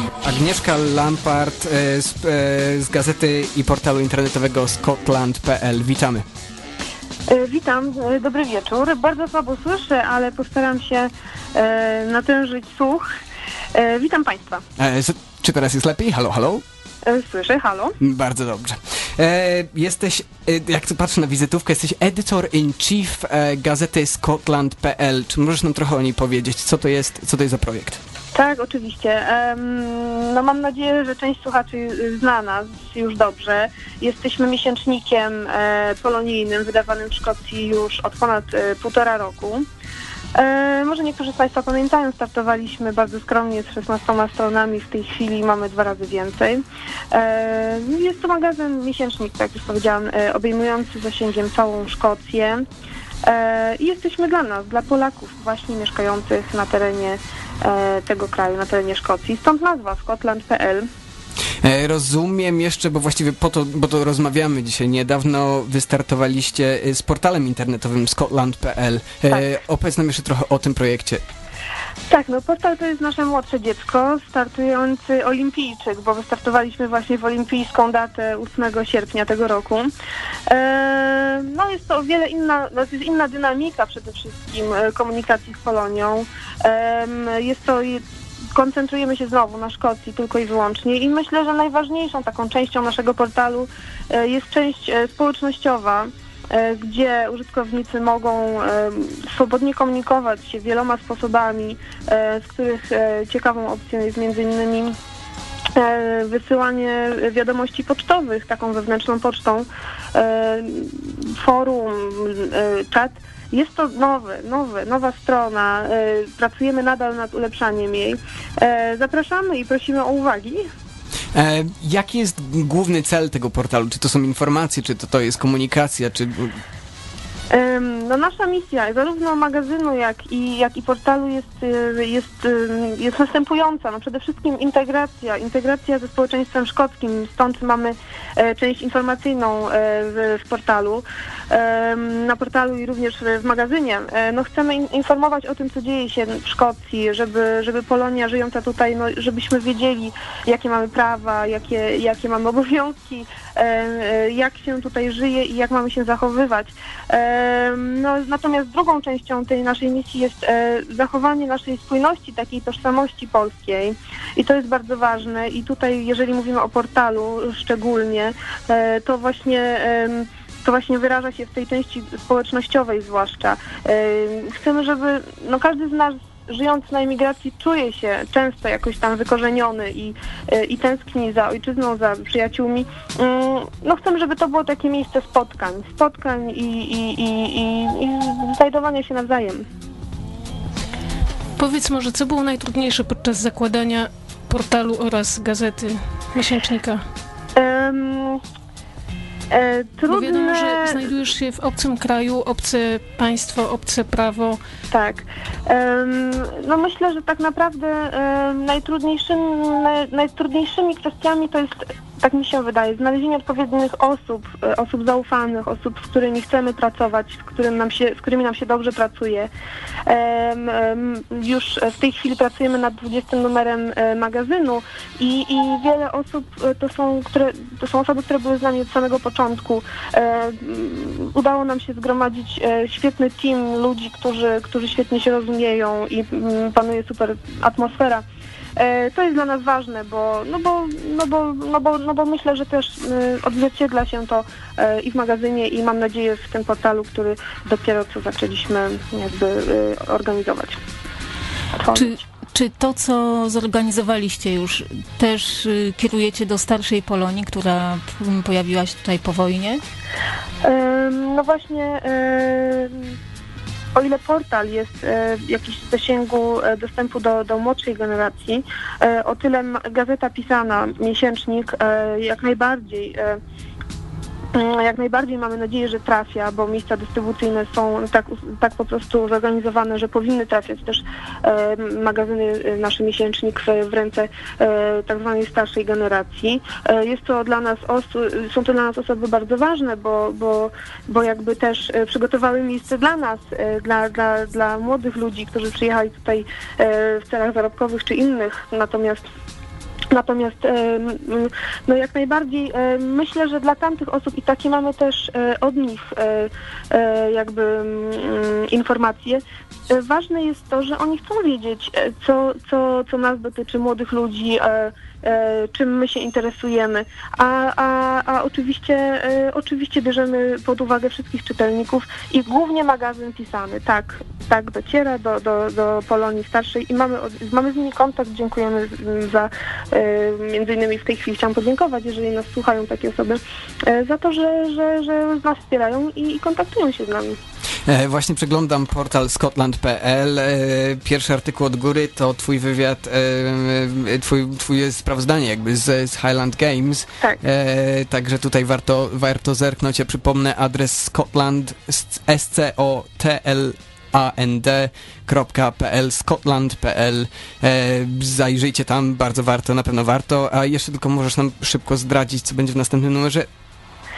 Agnieszka Lampart e, z, e, z gazety i portalu internetowego scotland.pl. Witamy. E, Witam, dobry wieczór. Bardzo słabo słyszę, ale postaram się e, natężyć słuch. E, witam Państwa. E, czy teraz jest lepiej? Halo, halo? Słyszę, halo. Bardzo dobrze. E, jesteś, e, jak patrzę na wizytówkę, jesteś editor-in-chief e, gazety scotland.pl. Czy możesz nam trochę o niej powiedzieć? Co to jest, co to jest za projekt? Tak, oczywiście. No mam nadzieję, że część słuchaczy y, zna nas już dobrze. Jesteśmy miesięcznikiem e, polonijnym wydawanym w Szkocji już od ponad e, półtora roku. E, może niektórzy z Państwa pamiętają, startowaliśmy bardzo skromnie z 16 stronami, w tej chwili mamy dwa razy więcej. E, jest to magazyn miesięcznik, tak jak już powiedziałam, e, obejmujący zasięgiem całą Szkocję. E, I jesteśmy dla nas, dla Polaków właśnie mieszkających na terenie e, tego kraju, na terenie Szkocji. Stąd nazwa scotland.pl. E, rozumiem jeszcze, bo właściwie po to, bo to rozmawiamy dzisiaj. Niedawno wystartowaliście e, z portalem internetowym scotland.pl. E, Tak. Opowiedz nam jeszcze trochę o tym projekcie. Tak, no portal to jest nasze młodsze dziecko, startujący olimpijczyk, bo wystartowaliśmy właśnie w olimpijską datę 8 sierpnia tego roku. E, no jest to o wiele inna, no, jest inna dynamika przede wszystkim komunikacji z Polonią. Em, jest to koncentrujemy się znowu na Szkocji tylko i wyłącznie i myślę, że najważniejszą taką częścią naszego portalu e, jest część e, społecznościowa, e, gdzie użytkownicy mogą swobodnie komunikować się wieloma sposobami, z których ciekawą opcją jest między innymi wysyłanie wiadomości pocztowych taką wewnętrzną pocztą, forum, czat. Jest to nowy, nowy, nowa strona. Pracujemy nadal nad ulepszaniem jej. E, Zapraszamy i prosimy o uwagi. E, jaki jest główny cel tego portalu? Czy to są informacje, czy to, to jest komunikacja, czy... No nasza misja zarówno magazynu, jak i, jak i portalu jest, y, jest, y, jest następująca. No przede wszystkim integracja, integracja ze społeczeństwem szkockim, stąd mamy e, część informacyjną e, w, w portalu, na portalu i również w magazynie. E, No chcemy in, informować o tym, co dzieje się w Szkocji, żeby, żeby Polonia żyjąca tutaj, no, żebyśmy wiedzieli, jakie mamy prawa, jakie, jakie mamy obowiązki, jak się tutaj żyje i jak mamy się zachowywać. No, natomiast drugą częścią tej naszej misji jest e, zachowanie naszej spójności, takiej tożsamości polskiej i to jest bardzo ważne i tutaj jeżeli mówimy o portalu szczególnie, e, to właśnie to właśnie wyraża się w tej części społecznościowej zwłaszcza. Em, Chcemy, żeby no, każdy z nas żyjąc na emigracji czuje się często jakoś tam wykorzeniony i, e, i tęskni za ojczyzną, za przyjaciółmi. Mm, No chcemy, żeby to było takie miejsce spotkań, spotkań i, i, i, i, i znajdowania się nawzajem. Powiedz może, co było najtrudniejsze podczas zakładania portalu oraz gazety, miesięcznika? Em, e, Bo trudne... wiadomo, że znajdujesz się w obcym kraju, obce państwo, obce prawo. Tak. Em, no myślę, że tak naprawdę em, najtrudniejszymi, naj, najtrudniejszymi kwestiami to jest, tak mi się wydaje, znalezienie odpowiednich osób, e, osób zaufanych, osób, z którymi chcemy pracować, z, którym nam się, z którymi nam się dobrze pracuje. Em, już w tej chwili pracujemy nad 20 numerem e, magazynu i, i wiele osób e, to są, które, to są osoby, które były z nami od samego początku. E, udało nam się zgromadzić e, świetny team ludzi, którzy, którzy świetnie się rozumieją i panuje super atmosfera. To jest dla nas ważne, bo, no bo, no bo, no bo, no bo myślę, że też odzwierciedla się to i w magazynie i mam nadzieję w tym portalu, który dopiero co zaczęliśmy jakby organizować. Czy. Czy to, co zorganizowaliście już, też y, kierujecie do starszej Polonii, która pojawiła się tutaj po wojnie? No właśnie, o ile portal jest e, jakiś w zasięgu e, dostępu do, do młodszej generacji, e, o tyle gazeta pisana, miesięcznik, e, jak najbardziej e, Jak najbardziej mamy nadzieję, że trafia, bo miejsca dystrybucyjne są tak, tak po prostu zorganizowane, że powinny trafiać też e, magazyny, e, nasze miesięcznik w, ręce e, tak zwanej starszej generacji. E, jest to dla nas są to dla nas osoby bardzo ważne, bo, bo, bo jakby też e, przygotowały miejsce dla nas, e, dla, dla, dla młodych ludzi, którzy przyjechali tutaj w celach zarobkowych czy innych, natomiast Natomiast no jak najbardziej myślę, że dla tamtych osób i takie mamy też e, od nich e, e, jakby informacje. Ważne jest to, że oni chcą wiedzieć, co, co, co nas dotyczy, młodych ludzi, czym my się interesujemy. A, a, a oczywiście, e, oczywiście bierzemy pod uwagę wszystkich czytelników i głównie magazyn pisany. Tak, tak dociera do, do, do Polonii Starszej i mamy, mamy z nimi kontakt. Dziękujemy za e, między innymi w tej chwili chciałam podziękować, jeżeli nas słuchają takie osoby, e, za to, że, że, że nas wspierają i, i kontaktują się z nami. E, właśnie przeglądam portal scotland.pl. E, pierwszy artykuł od góry to twój wywiad, e, twój, twoje sprawozdanie jakby z, z Highland Games. Tak. Także tutaj warto, warto zerknąć. Ja przypomnę adres Scotland, scotland.pl, scotland.pl. E, zajrzyjcie tam, bardzo warto, na pewno warto. A jeszcze tylko możesz nam szybko zdradzić, co będzie w następnym numerze.